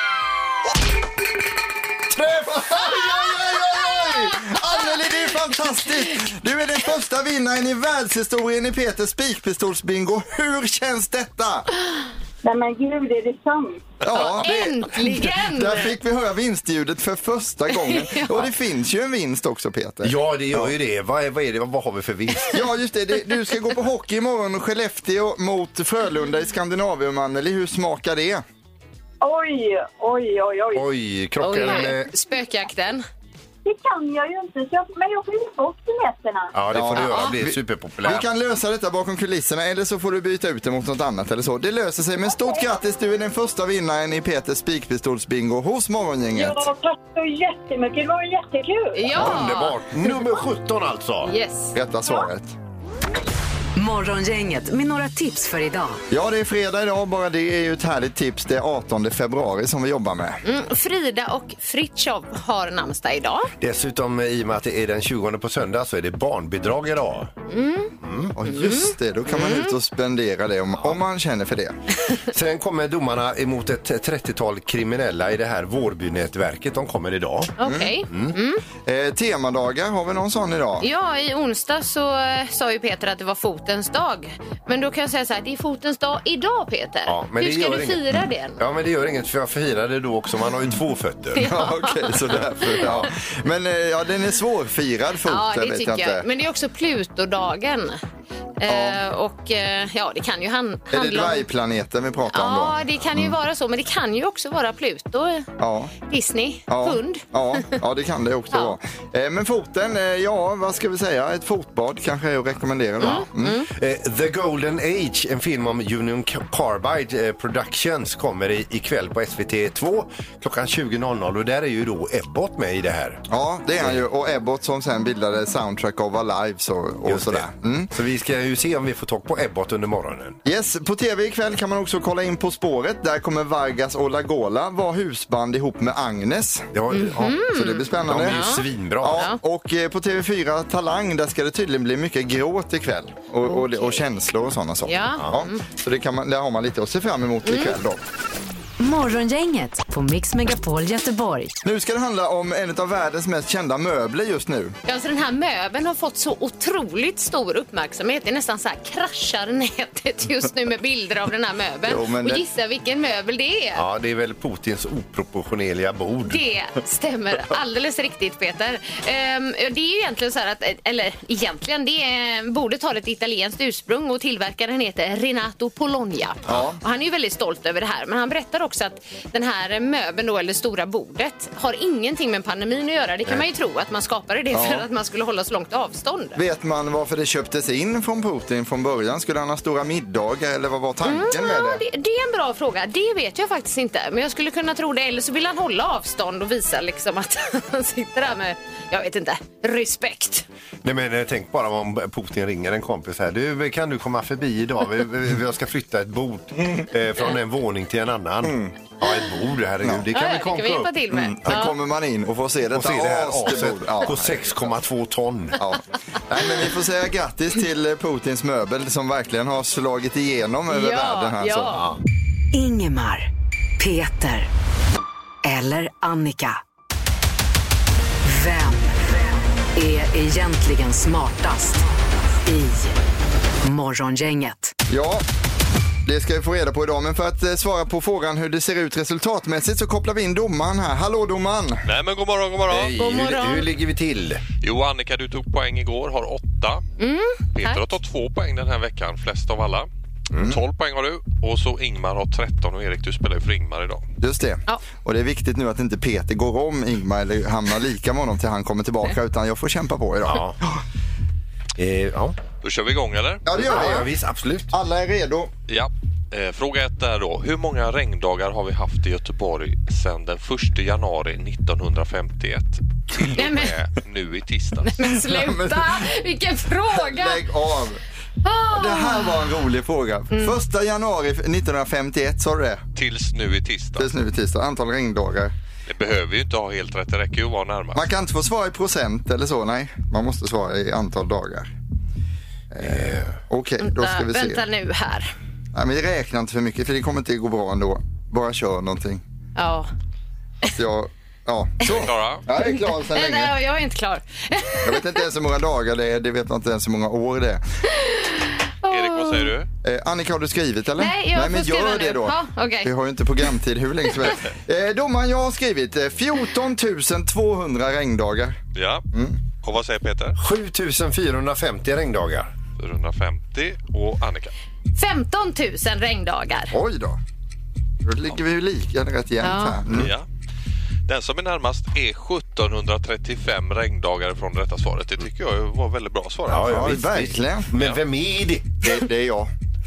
Träff! Aj, aj, aj, aj, aj! Anneli, det är fantastiskt! Du är den första vinnaren i världshistorien i Peters spikpistolsbingo. Hur känns detta? Nej men gud, är det sant? Ja, Äntligen! Där fick vi höra vinstljudet för första gången. Och det finns ju en vinst också, Peter. Ja, det gör ju det. Vad, är, vad, är det. vad har vi för vinst? Ja, just det. Det- Du ska gå på hockey imorgon och Skellefteå mot Frölunda i Skandinavium, Anneli. Hur smakar det? Oj, oj, oj, oj. Oj, krockar den med... Oj, spökjakten. Det kan jag ju inte, så jag, men jag får ju inte bort till nätterna. Ja, det får du Ja. göra. Bli Vi superpopulär. kan lösa detta bakom kulisserna eller så får du byta ut det mot något annat eller så. Det löser sig. Men stort grattis, du är den första vinnaren i Peters spikpistolsbingo hos Morgongänget. Ja, tack så jättemycket. Det var jättekul. Ja! Underbart. Nummer 17 alltså. Yes. Rätta svaret. Morgongänget med några tips för idag. Ja, det är fredag idag. Bara det är ju ett härligt tips. Det är 18 februari som vi jobbar med. Mm, Frida och Fritjof har namnsdag idag. eh, Dessutom i och med att det är den 20 på söndag så är det barnbidrag idag. Ja, Mm. just det. Då kan man ut och spendera det om, om man känner för det. Sen kommer domarna emot ett 30-tal kriminella i det här Vårbynätverket. De kommer idag. Okej. Mm. Eh, temadagar, har vi någon sån idag? Ja, i onsdag så eh, sa ju Peter att det var fotens dag. Men då kan jag säga så här, det är fotens dag idag Peter. Ja, men Hur det ska gör du inget. fira den? Ja, men det gör inget för jag firade då också. Man har ju två fötter. Ja, okej, så därför. Ja. Men eh, ja, den är svårfirad foten. Ja, det vet tycker inte. jag. Men det är också Plutodagen. Eh, och eh, ja, det kan ju han, Är det handla om... dvärgplaneten vi pratar om då? Mm. Ja, det kan ju vara så. Men det kan ju också vara Pluto, Ja. Disney, Ja, hund. Ja, ja, det kan det också Ja. vara. Eh, Men foten, eh, ja vad ska vi säga, ett fotbad kanske är att rekommendera. då. Mm. Eh, The Golden Age, en film om Union Carbide eh, Productions, kommer i, ikväll på SVT2 klockan 20.00 och där är ju då Ebbot med i det här. Ja, det är han ju. Och Ebbot som sen bildade Soundtrack of Alive så, och Just sådär. det. Mm. Så vi ska ju se om vi får tag på Ebbot under morgonen. Yes, på tv ikväll kan man också kolla in På spåret. Där kommer Vargas och Lagola vara husband ihop med Agnes. Det var, Mhm. ja, Så det blir Mm. de spännande. är ju svinbra. Ja, och eh, på TV4 Talang där ska det tydligen bli mycket gråt ikväll. Och, och, det- och känslor och sådana saker. Ja. Mm. Så det kan man, där har man lite att se fram emot ikväll då. Morgongänget på Mix Megapol Göteborg. Nu ska det handla om en av världens mest kända möbler just nu. Ja, så Alltså, den här möbeln har fått så otroligt stor uppmärksamhet. Det är nästan så här kraschar nätet just nu med bilder av den här möbeln. Jo, men Och det- gissa vilken möbel det är. Ja, det är väl Putins oproportionerliga bord. Det stämmer alldeles riktigt Peter. Ehm, det är ju egentligen så här att, eh, eller egentligen, det är, bordet har ett italienskt ursprung och tillverkaren heter Renato Polonia. Och han är ju väldigt stolt över det här men han berättar också att den här möbeln då, eller stora bordet, har ingenting med pandemin att göra. Det kan man ju tro att man skapade det för att man skulle hålla så långt avstånd. Vet man varför det köptes in från Putin från början? Skulle han ha stora middagar eller vad var Mm. tanken med Ja, det? Mm, det, det är en bra fråga. Det vet jag faktiskt inte. Men jag skulle kunna tro det. Eller så vill han hålla avstånd och visa liksom att han sitter där med, jag vet inte, respekt. Nej, men eh, tänk bara om Putin ringer en kompis här. Du, kan du komma förbi idag? Vi, vi, jag ska flytta ett bord eh, från en våning till en annan. Ja, ett bord, herregud. Det kan Mm. Ja, ja, det kan vi konka vi hjälpa upp. till med. Sen Ja. Mm, kommer man in och får se detta Och se det här asbord. aset Ja. på 6,2 ton. Ja. Nej, men vi får säga grattis till eh, Putins möbel som verkligen har slagit igenom över Ja, världen. Här, så. ja. Ingemar, Peter eller Annika. Vem är egentligen smartast i Morgongänget? Ja, det ska vi få reda på idag. Men för att eh, svara på frågan hur det ser ut resultatmässigt så kopplar vi in domaren här. Hallå domaren! Nej men god morgon, god morgon. Hej, God morgon. hur, hur ligger vi till? Jo Annika, du tog poäng igår, har åtta. Mm, Peter har tagit två poäng den här veckan, flest av alla. Mm. 12 poäng har du och så Ingmar har 13 och Erik du spelar ju för Ingmar idag. Just det. Ja. Och det är viktigt nu att inte Peter går om Ingmar eller hamnar lika med honom till han kommer tillbaka utan jag får kämpa på idag. Ja. Eh, ja. Då kör vi igång eller? Ja, det gör vi. ja, visst, absolut. Alla är redo. Ja. Eh, fråga ett där då. Hur många regndagar har vi haft i Göteborg sedan den 1 januari 1951 till Nej, och men- med nu i tisdags? Men sluta! Vilken fråga! Ah. Lägg av. Det här var en rolig fråga. Mm. Första januari 1951 sa du det? Tills nu i tisdags. Tills nu i tisdag. Antal regndagar. Det behöver ju inte ha helt rätt, det räcker ju att vara närmast. Man kan inte få svara i procent eller så, nej. Man måste svara i antal dagar. Eh, Okej, då ska vi se. Vänta nu här. Nej, men räkna inte för mycket för det kommer inte gå bra ändå. Bara kör någonting. Ja. Så Jag, ja, så. Klara? Jag är klar sedan Nej, länge. nej, jag är inte klar. Jag vet inte ens hur många dagar det är, det vet man inte ens hur många år det är. Erik, vad säger du? Eh, Annika, har du skrivit eller? Nej, jag Nej men får skriva nu. gör det då. Ja, okej. Vi har ju inte programtid hur länge som helst. Eh, domaren, jag har skrivit eh, 14 200 regndagar. Ja. Mm. Och vad säger Peter? 7450 regndagar. 450 och Annika. 15 000 regndagar. Oj då. Då ligger vi ju lika rätt jämnt Ja. här. Mm. Ja. Den som är närmast är 1735 regndagar från rätta svaret. Det tycker jag var väldigt bra svar. ja, visst, verkligen. visst. Men vem är det? Det, det är jag.